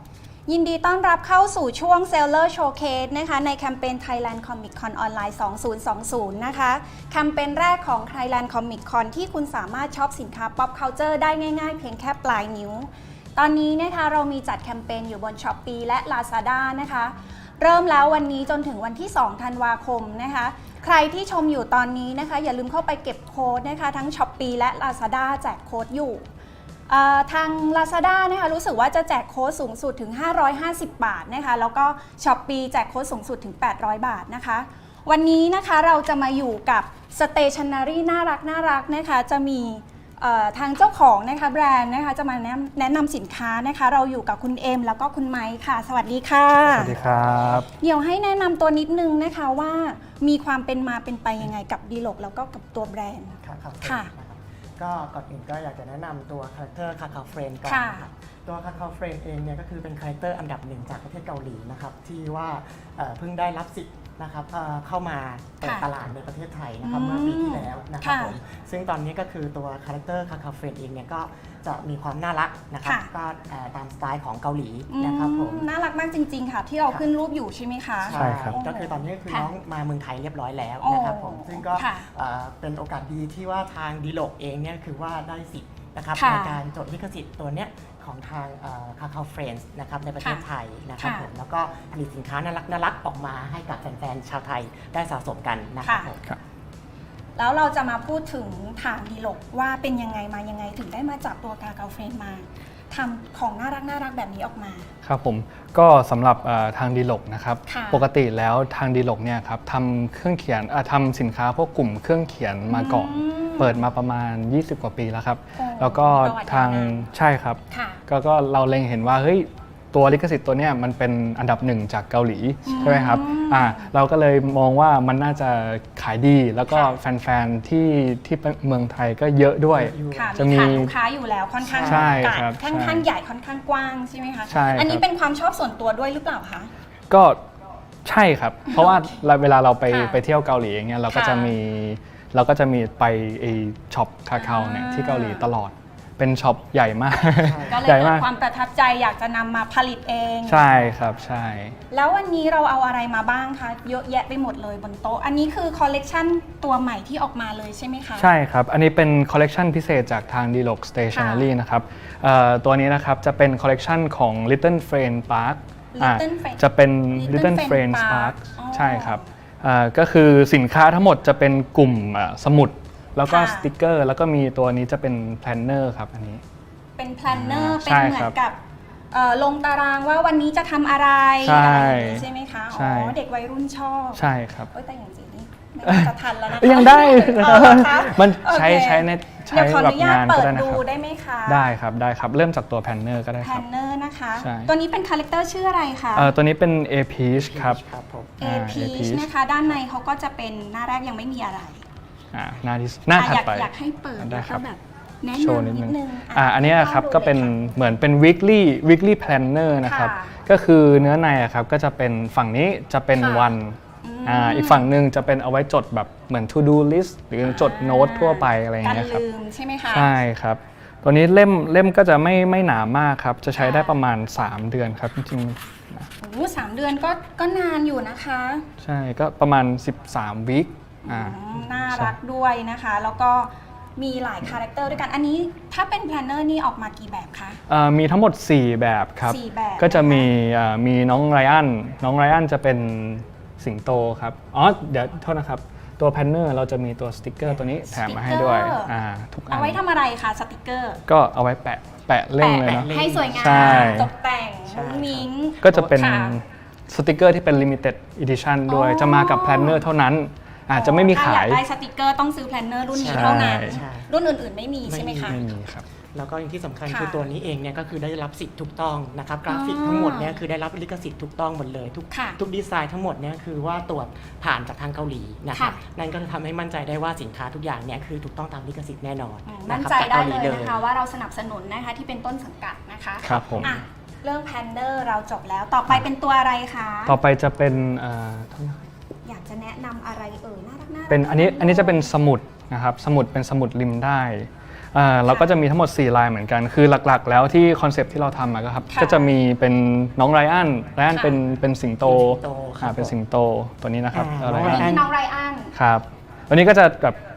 ยินดีต้อนรับเข้าสู่ช่วง Seller Showcase นะคะในแคมเปญ Thailand Comic Con Online 2020 นะคะ แคมเปญแรกของ Thailand Comic Con ที่คุณสามารถช็อปสินค้า Pop Culture ได้ง่ายๆ เพียงแค่ปลายนิ้ว ตอนนี้นะคะเรามีจัดแคมเปญอยู่บน s h อ p e e และ Lazada นะคะ เริ่มแล้ววันนี้จนถึงวันที่ 2 ธันวาคมนะคะใครที่ชมอยู่ตอนนี้นะคะ อย่าลืมเข้าไปเก็บโค้ดนะคะ ทั้ง s h อ p e e และ Lazada แจกโค้ดอยู่ ทาง Lazada นะคะรู้สึกว่าจะแจกโค้ดสูงสุดถึง 550 บาทนะคะแล้วก็ s h อ p e e แจกโค้ดสูงสุดถึง 800 บาทนะคะ วันนี้นะคะเราจะมาอยู่กับ Stationery น่ารักน่ารักนะคะจะมีเอ่อทางเจ้าของนะคะแบรนด์นะคะจะมาแนะแนะนำสินค้านะคะ เราอยู่กับคุณเอ็มแล้วก็คุณไมค์ค่ะ สวัสดีค่ะ สวัสดีครับ เดี๋ยวให้แนะนำตัวนิดนึงนะคะว่ามีความเป็นมาเป็นไปยังไงกับดีโลกแล้วก็กับตัวแบรนด์ครับครับค่ะนะครับ ก็ก่อนอื่นก็อยากจะแนะนำตัวคาแรคเตอร์คาคาเฟรนก่อนค่ะนะครับตัวคาคาเฟรนเองเนี่ยก็คือเป็นคาแรคเตอร์อันดับหนึ่งจากประเทศเกาหลีนะครับที่ว่าเอ่อเพิ่งได้รับสิทธิ์ นะครับเอ่อเข้ามาเปิดค่ะตลาดในประเทศไทยนะครับอืมเมื่อปีที่แล้วนะครับค่ะผมซึ่งตอนนี้ก็คือตัวคาแรคเตอร์คาคาเฟรนเองเนี่ยก็จะมีความน่ารักนะครับค่ะ ก็เอ่อตามสไตล์ของเกาหลีนะครับผม อืมน่ารักมากจริง ๆ ค่ะ ที่เราขึ้นรูปอยู่ใช่ไหมคะ ใช่ครับ ก็คือตอนนี้คือค่ะน้องมาเมืองไทยเรียบร้อยแล้วโอ้นะครับผมซึ่งก็ค่ะเอ่อเป็นโอกาสดีที่ว่าทางดีโลกเองเนี่ยคือว่าได้สิทธิ์นะครับค่ะในการจดลิขสิทธิ์ตัวเนี้ย ของทางคาคาเฟรนส์นะครับในประเทศค่ะไทยนะครับค่ะผมแล้วก็ผลิตสินค้าน่ารักน่ารักออกมาให้กับแฟนๆชาวไทยได้สะสมกันนะครับค่ะผมแล้วเราจะมาพูดถึงทางดีโลกว่าเป็นยังไงมายังไงถึงได้มาจับตัวกาเกาเฟรนมาทำของน่ารักน่ารักแบบนี้ออกมา ครับผมก็สำหรับเอ่อทางดีลกนะครับค่ะปกติแล้วทางดีลกเนี่ยครับทำเครื่องเขียนอะทำสินค้าพวกกลุ่มเครื่องเขียนมาก่อนอืม เปิดมาประมาณ 20 กว่าปีแล้วครับโอ้แล้วก็ประวัติทางยาวนานใช่ครับค่ะก็ก็เราเล็งเห็นว่าเฮ้ยตัวลิขสิทธิ์ตัวเนี้ยมันเป็นอันดับหนึ่งจากเกาหลีใช่ไหมครับอืมอ่าเราก็เลยมองว่ามันน่าจะขายดี แล้วก็ค่ะแฟนๆที่ที่เมืองไทยก็เยอะด้วยอยู่ค่ะจะมีมีฐานลูกค้าอยู่แล้วค่อนข้างใช่กาดครับค่อนข้างใหญ่ค่อนข้างกว้างใช่ไหมคะใช่ครับอันี้เป็นความชอบส่วนตัวด้วยหรือเปล่าคะก็ใช่ครับ เพราะว่าเวลาเราไปค่ะไปเที่ยวเกาหลีอย่างเงี้ยเราก็ค่ะจะมี เราก็จะมีไปไอช็อปคาคาเนี่ยอ่าที่เกาหลีตลอด เป็นช็อปใหญ่มาก ก็เลยใหญ่เกิมาดกความประทับใจอยากจะนำมาผลิตเอง ใช่ครับใช่ แล้ววันนี้เราเอาอะไรมาบ้างคะ เยอะแยะไปหมดเลยบนโต๊ะ อันนี้คือคอลเลกชันตัวใหม่ที่ออกมาเลยใช่ไหมคะ ใช่ครับ อันนี้เป็นคอลเลกชันพิเศษจากทาง d e l o x Stationery นะครับเอ่อตัวนี้นะครับจะเป็นคอลเลกชันของ Little Friend Park อะ Little Friend จะเป็น Little Little Friend Friend Park Park อ๋อ ใช่ครับอ่า ก็คือสินค้าทั้งหมดจะเป็นกลุ่มอะสมุด แล้วก็ค่ะ สติกเกอร์ แล้วก็มีตัวนี้จะเป็นแพลนเนอร์ครับอันนี้ เป็นแพลนเนอร์เป็นใช่เหมือครันบกับเอ่อลงตารางว่าวันนี้จะทำอะไรใช่อะไรอย่างนี้ใช่ไหมคะใช่ อ๋อเด็กวัยรุ่นชอบใช่ครับ เอ้ยแต่อย่างจริงนี่ไม่น่าจะทันแล้วนะคะยังได้อ๋อเหรอคะมันโอเค ใช้ใช้ใน ใช้เดี๋ยวขออแบบนุญาตงานเปิก็ดได้นะดูครับได้ไหมคะ ได้ครับได้ครับ เริ่มจากตัวแพลนเนอร์ก็ได้แพคลรับ นเนอร์นะคะ ใช่ ตัวนี้เป็นคาแรคเตอร์ชื่ออะไรคะ เอ่อตัวนี้เป็น A Peach ครับ ครับผม A อ่า Peach A-Peach นะคะ ด้านในเขาก็จะเป็นหน้าแรกยังไม่มีอะไรอ่าหน้าที่หน้าอะถัดอยากไป อยากให้เปิดได้แล้วครัก็บ แบบแนะโชว์นำนินิดดนึงนึงอ่าอันเนี้ยครับก็เป็นเหมือนเป็น weekly weekly planner นะครับ ค่ะก็คือเนื้อในอะครับก็จะเป็นฝั่งนี้จะเป็นค่ะ วัน อืมอ่าอีกฝั่งหนึ่งจะเป็นเอาไว้จดแบบเหมือน to do list หรือจดโน้ตทั่วไปอะไรอย่างกันเงี้ยครับลืมใช่ไหมคะ ใช่ครับ ตัวนี้เล่มเล่มก็จะไม่ไม่หนามากครับ จะใช้ได้ประมาณ 3 เดือนครับ จริงโอ้โหสามเดือนก็ก็นานอยู่นะคะ ๆใช่ก็ประมาณ 13 วิคอ่าอืมน่ารักด้วยนะคะ แล้วก็มีหลายคาแรคเตอร์ด้วยกัน อันนี้ถ้าเป็นแพลนเนอร์นี่ออกมากี่แบบคะ เอ่อมีทั้งหมด 4 แบบครับ สี่แบบก็จะนะคะมีเอ่อมีน้องไรอันน้องไรอันจะเป็น สิงโตครับ อ๋อ เดี๋ยวโทษนะครับ ตัวแพนเนอร์เราจะมีตัวสติกเกอร์ตัวนี้แถมมาให้ด้วยสติ๊กเกอร์ อ่าทุกอัเอานไว้ทำอะไรคะสติกเกอร์ก็เอาไว้แปะแปะเล่มเลยเนาะ แปะให้สวยงามใช่ ตกแต่งใช่ มุ้งมิ้ง ก็จะเป็นค่ะสติกเกอร์ที่เป็น limited edition ด้วย อ๋อ จะมากับแพลนเนอร์เท่านั้น อาจจะไม่มีถ้ขายอยากได้สติกเกอร์ต้องซื้อแพลนเนอร์รุ่นนี้ใช่เท่านั้น ใช่ รุ่นอื่นๆไม่มีใช่ไหมคะ ไม่มีครับ แล้วก็อย่างที่สำคัญค่ะคือตัวนี้เองเนี่ยก็คือได้รับสิทธิ์ถูกต้องนะครับกราฟิกอ๋อทั้งหมดเนี่ยคือได้รับลิขสิทธิ์ถูกต้องหมดเลยทุกค่ะทุกดีไซน์ทั้งหมดเนี่ยคือว่าตรวจผ่านจากทางเกาหลีนะครับค่ะนั่นก็จะทำให้มั่นใจได้ว่าสินค้าทุกอย่างเนี่ยคือถูกต้องตามลิขสิทธิ์แน่นอนอืมะมั่นครับใจจากได้กาหเลยนะคะ ว่าเราสนับสนุนนะคะที่เป็นต้นสังกัดนะคะครับผม อะเรื่องแพนเนอร์เราจบแล้วต่อไปเป็นตัวอะไรคะต่อไปจะเป็นเอ่อโทษนะครับอยากจะแนะนำอะไรเอ่ยน่ารักน่ารักเป็นอันนี้อันนี้จะเป็นสมุดนะครับสมุดเป็นสมุดริมได้เอ่อเราก็จะมีทั้งหมด 4 ลายเหมือนกัน คือหลักๆ แล้วที่คอนเซปต์ที่เราทำมาก็ครับ ค่ะก็จะมีเป็นน้องไรอันไรอันค่ะ เป็นเป็นสิงโตเป็นสิงโตครับอ่าเป็นสิงโตตัวนี้นะครับอ่าแล้วน้องไรไรอัอันนี่น้องไรอันครับวันนี้ก็จะแบบ